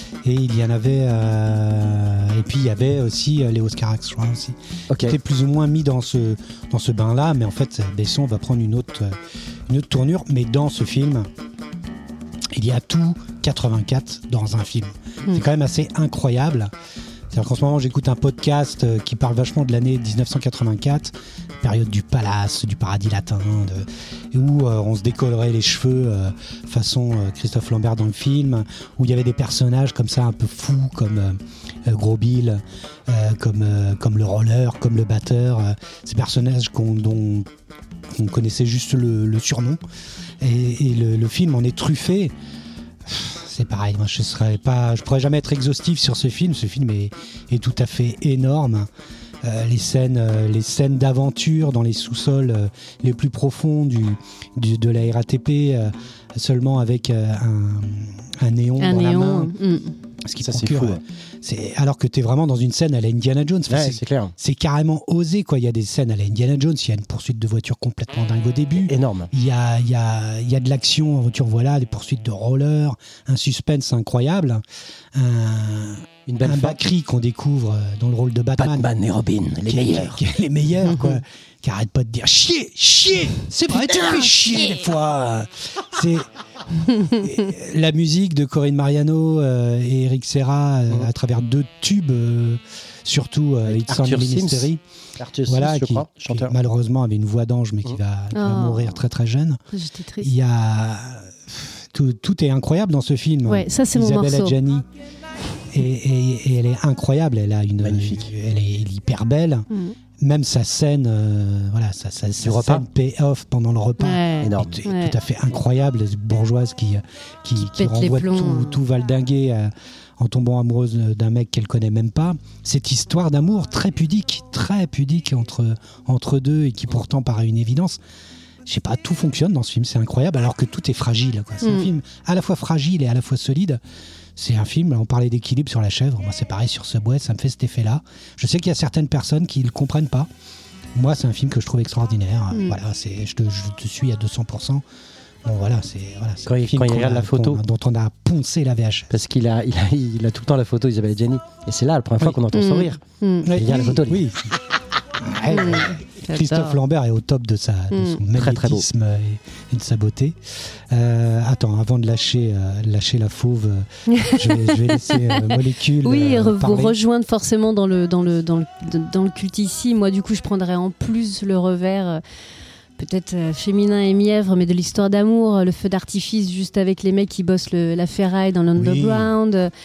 Et il y en avait. euh, et puis il y avait aussi euh, les Oscar Axe, je crois, aussi. Ok. Qui était plus ou moins mis dans ce, dans ce bain-là, mais en fait, Besson va prendre une autre, euh, une autre tournure. Mais dans ce film, il y a tout 84 dans un film. Mm. C'est quand même assez incroyable. C'est-à-dire qu'en ce moment, j'écoute un podcast euh, qui parle vachement de l'année 1984, période du palace, du paradis latin, de- et où euh, on se décolorait les cheveux euh, façon euh, Christophe Lambert dans le film, où il y avait des personnages comme ça un peu fous, comme euh, euh, Gros Bill, euh, comme, euh, comme le roller, comme le batteur, euh, ces personnages qu'on, dont on connaissait juste le, le surnom. Et, et le, le film en est truffé. C'est pareil, moi je serais pas, je pourrais jamais être exhaustif sur ce film. Ce film est, est tout à fait énorme. Euh, les scènes, euh, les scènes d'aventure dans les sous-sols euh, les plus profonds du, du- de la RATP, euh, seulement avec euh, un, un néon Un dans la main, néon. Mm. ce qui Ça, c'est procure. fou, hein. euh, ouais. c'est alors que tu es vraiment dans une scène à la Indiana Jones. Enfin, Ouais, c'est- c'est clair. c'est carrément osé, quoi. Il y a des scènes à la Indiana Jones, il y a une poursuite de voiture complètement dingue au début. Énorme. Il y a, il y, a, il y a de l'action en voiture, voilà, des poursuites de roller, un suspense incroyable, un, Une un Bakri qu'on découvre euh, dans le rôle de Batman. Batman et Robin, les Qui- meilleurs. Mhm. qui- qui- les meilleurs, quoi. Qui arrête pas de dire chier, chier, c'est vrai, tu fais chier des fois. C'est. Et La musique de Corinne Mariano euh, et Eric Serra euh, Mhm. à travers deux tubes, euh, surtout euh, Avec It's Only Arthur Sims. Mystery Arthur voilà, Smith, je qui, crois, qui, chanteur. malheureusement avait une voix d'ange, mais qui Mhm. va, qui va Oh. mourir très très jeune. J'étais Il triste. y a tout, tout est incroyable dans ce film. Ouais, ça, c'est mon Isabelle morceau. Adjani. Et, et- et elle est incroyable. Elle a une, Magnifique. elle est hyper belle. Mm. Même sa scène, euh, voilà, sa, sa, sa repas. scène payoff pendant le repas. Ouais. est- Énorme. est Ouais. tout à fait incroyable, cette bourgeoise qui, qui, qui pète les renvoie plombs, tout, hein. tout valdinguer euh, en tombant amoureuse d'un mec qu'elle connaît même pas. Cette histoire d'amour très pudique, très pudique entre, entre deux et qui pourtant paraît une évidence. Je sais pas, tout fonctionne dans ce film, c'est incroyable, alors que tout est fragile. quoi. C'est un Mm. film à la fois fragile et à la fois solide. C'est un film, on parlait d'équilibre sur la chèvre, moi c'est pareil sur ce bois, ça me fait cet effet-là. Je sais qu'il y a certaines personnes qui le comprennent pas. Moi, c'est un film que je trouve extraordinaire. Mm. Voilà, c'est, je, te, je te suis à 200%. Bon, voilà, c'est, voilà, c'est Quand un il- film quand il qu'on regarde a- la photo. qu'on a- dont on a poncé la VHS. Parce qu'il a, il a, il a tout le temps la photo d'Isabelle Adjani. Et c'est là la première fois Oui. qu'on entend Mm. sourire. Mm. Il regarde la photo, lui. Oui. Ouais, Mm. Ah, Christophe Lambert est au top de, sa, de son Très, très beau. magnétisme et, et de sa beauté. Euh, attends, avant de lâcher, euh, lâcher la fauve, euh, je, vais, je vais laisser euh, Molécule. Oui, euh, re- vous parler. rejoindre forcément dans le, dans, le, dans, le, dans le culte ici. Moi, du coup, je prendrais en plus le revers, euh, peut-être euh, féminin et mièvre, mais de l'histoire d'amour, euh, le feu d'artifice juste avec les mecs qui bossent le- la ferraille dans l'underground, euh,